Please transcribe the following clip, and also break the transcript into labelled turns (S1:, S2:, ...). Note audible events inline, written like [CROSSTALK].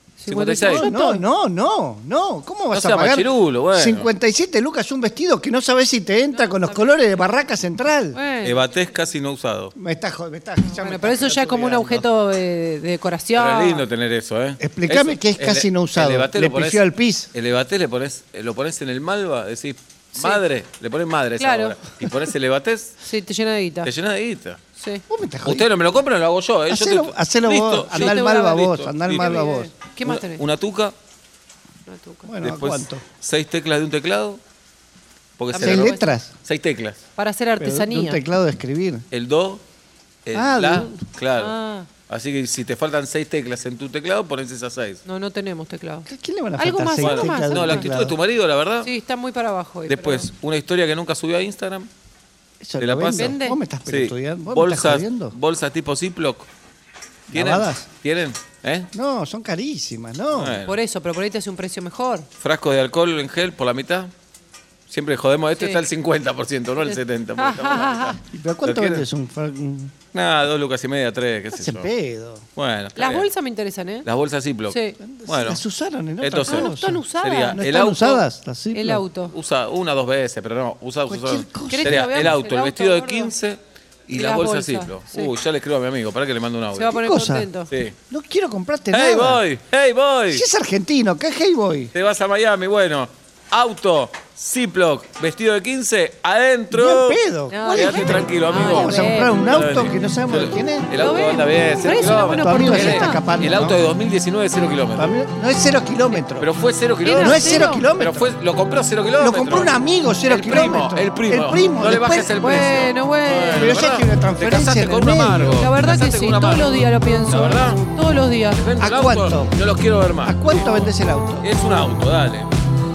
S1: 56.
S2: No, no, no, no, no. ¿Cómo vas
S1: sea
S2: a pagar
S1: machirulo, bueno.
S2: 57 lucas un vestido que no sabes si te entra con los colores de Barraca Central?
S3: Bueno,
S1: Ebatés casi no usado.
S2: Me estás jod- me estás- ya me
S3: bueno,
S2: estás
S3: pero eso ya es como un
S2: tatuando.
S3: objeto de, de decoración.
S1: Pero es lindo tener eso, ¿eh?
S2: Explicame qué es casi no usado.
S1: ebaté
S2: Le
S1: lo ponés-
S2: pifió al pis.
S1: El ebaté le pones, eh, lo pones en el malva, decís, madre, le pones madre esa
S3: Claro.
S1: obra. Y pones el ebatés,
S3: Sí, te llena de guita.
S1: te llenas de guita.
S3: Sí.
S2: Vos me estás jodiendo.
S1: Usted no me lo compran, lo hago yo. ¿eh? Yo
S2: Hacelo,
S1: te-
S2: hacelo
S1: Listo,
S2: vos,
S1: yo
S2: andá
S3: te
S2: al
S3: voy a
S2: malva
S3: dar,
S2: vos,
S1: listo.
S2: andá al
S1: Listo.
S2: malva
S3: Bien.
S2: vos.
S3: ¿Qué más
S1: una-
S3: tenés?
S1: Una tuca,
S3: No, tuca.
S2: Bueno, ¿a
S1: después
S2: ¿cuánto? Ah,
S1: seis teclas de un teclado. Porque se
S2: ¿Seis
S1: le robó-
S2: letras?
S1: Seis teclas.
S3: Para hacer
S2: Pero de un
S3: artesanía.
S2: teclado de escribir.
S1: El do, el
S2: Ah,
S1: la,
S2: de-
S1: claro.
S3: Ah.
S1: Así que si te faltan seis teclas en tu teclado, pones esas seis.
S3: No, no tenemos teclado.
S2: ¿A quién le van a
S3: Algo
S2: faltar
S3: más,
S2: seis
S3: algo
S2: teclas
S3: más,
S2: de
S1: No,
S2: un
S1: la
S3: algo
S1: actitud
S2: teclado?
S1: de tu marido, la verdad.
S3: Sí, está muy para abajo. hoy,
S1: Después, una historia que nunca subió a Instagram.
S2: Eso
S1: ¿Te
S2: lo
S1: la paso?
S2: vendo. ¿Vos me estás
S1: Sí.
S2: pelotudeando? ¿Vos me estás
S1: Bolsas,
S2: jodiendo?
S1: bolsas tipo Ziploc. ¿Tienen?
S2: ¿Lavadas?
S1: ¿Tienen? ¿Eh?
S2: No, son carísimas, no.
S1: Bueno.
S3: pero- Por eso, pero por ahí te hace un precio mejor.
S1: Frasco de alcohol en gel por la mitad. Siempre jodemos, este
S3: Sí.
S1: está al 50%, no al 70%. porque estamos a la mitad.
S2: ¿Y ¿Pero cuánto
S1: ¿Lo quieren?
S2: vendes un fra- un...
S1: Nada, dos lucas y media, tres, qué sé
S2: Hacen
S1: yo.
S2: pedo.
S1: Bueno, está
S3: [LAUGHS] Las
S1: bien.
S3: bolsas me interesan, ¿eh?
S1: Las bolsas Ziploc.
S3: Sí.
S1: Bueno,
S2: Las usaron en otra
S1: entonces,
S3: Ah, no están usadas.
S1: sería
S2: ¿No
S1: el
S2: están
S1: auto,
S2: usadas las Ziploc?
S3: El auto.
S1: Usa una o dos veces, pero no, usa, usa
S2: Cualquier cosa.
S3: ¿Querés que
S1: Sería
S3: lo veamos?
S1: el auto, el,
S3: El auto,
S1: vestido de
S3: gordo.
S1: 15 y,
S3: Y
S1: la
S3: las
S1: bolsa
S3: bolsas,
S1: Ziploc.
S3: sí.
S1: Uy, ya le escribo a mi amigo, para que le mande un audio.
S3: Se va a poner
S2: cosa?
S3: contento.
S1: Uh, Sí.
S2: No quiero comprarte
S1: ¡Hey,
S2: nada.
S1: boy! ¡Hey, boy!
S2: Si es argentino, ¿qué es Hey Boy?
S1: Te vas a Miami, bueno. Auto, Ziploc, vestido de 15, adentro.
S2: Ni en pedo.
S3: No,
S2: ¿Cuál es?
S1: Quédate tranquilo, amigo.
S3: Ay,
S2: Vamos a comprar un
S1: Bueno,
S2: auto
S1: sí.
S2: que no sabemos de quién es.
S1: El auto
S3: Lo
S1: anda
S3: ven.
S1: bien, cero
S3: Pero es una
S1: kilómetros.
S3: buena
S2: Tu amigo se está
S3: oportunidad.
S2: escapando.
S1: El
S2: ¿no?
S1: auto de 2019, 0
S2: Para
S1: kilómetros.
S2: mí No es cero kilómetros.
S1: Pero fue 0 kilómetros.
S2: no es cero
S3: cero.
S1: Pero
S2: kilómetros.
S1: fue, lo compró 0 kilómetros.
S2: Lo compró un amigo cero
S1: el
S2: kilómetros.
S1: Primo, el primo.
S2: El primo,
S1: No le
S2: después-
S1: bajes el precio.
S3: Bueno, bueno.
S2: Pero ya
S1: ¿verdad?
S2: tiene una
S1: Te
S2: transferencia
S1: casaste
S2: en el
S1: con un
S2: medio.
S1: amargo.
S3: La verdad que
S1: Casaste
S3: sí,
S1: con un
S3: todos
S1: amargo.
S3: los días lo pienso.
S1: La verdad.
S3: Todos los días.
S1: Vendo
S2: ¿A
S1: el auto,
S2: cuánto?
S1: No los quiero ver más.
S2: ¿A cuánto vendés el auto?
S1: Es un auto, dale.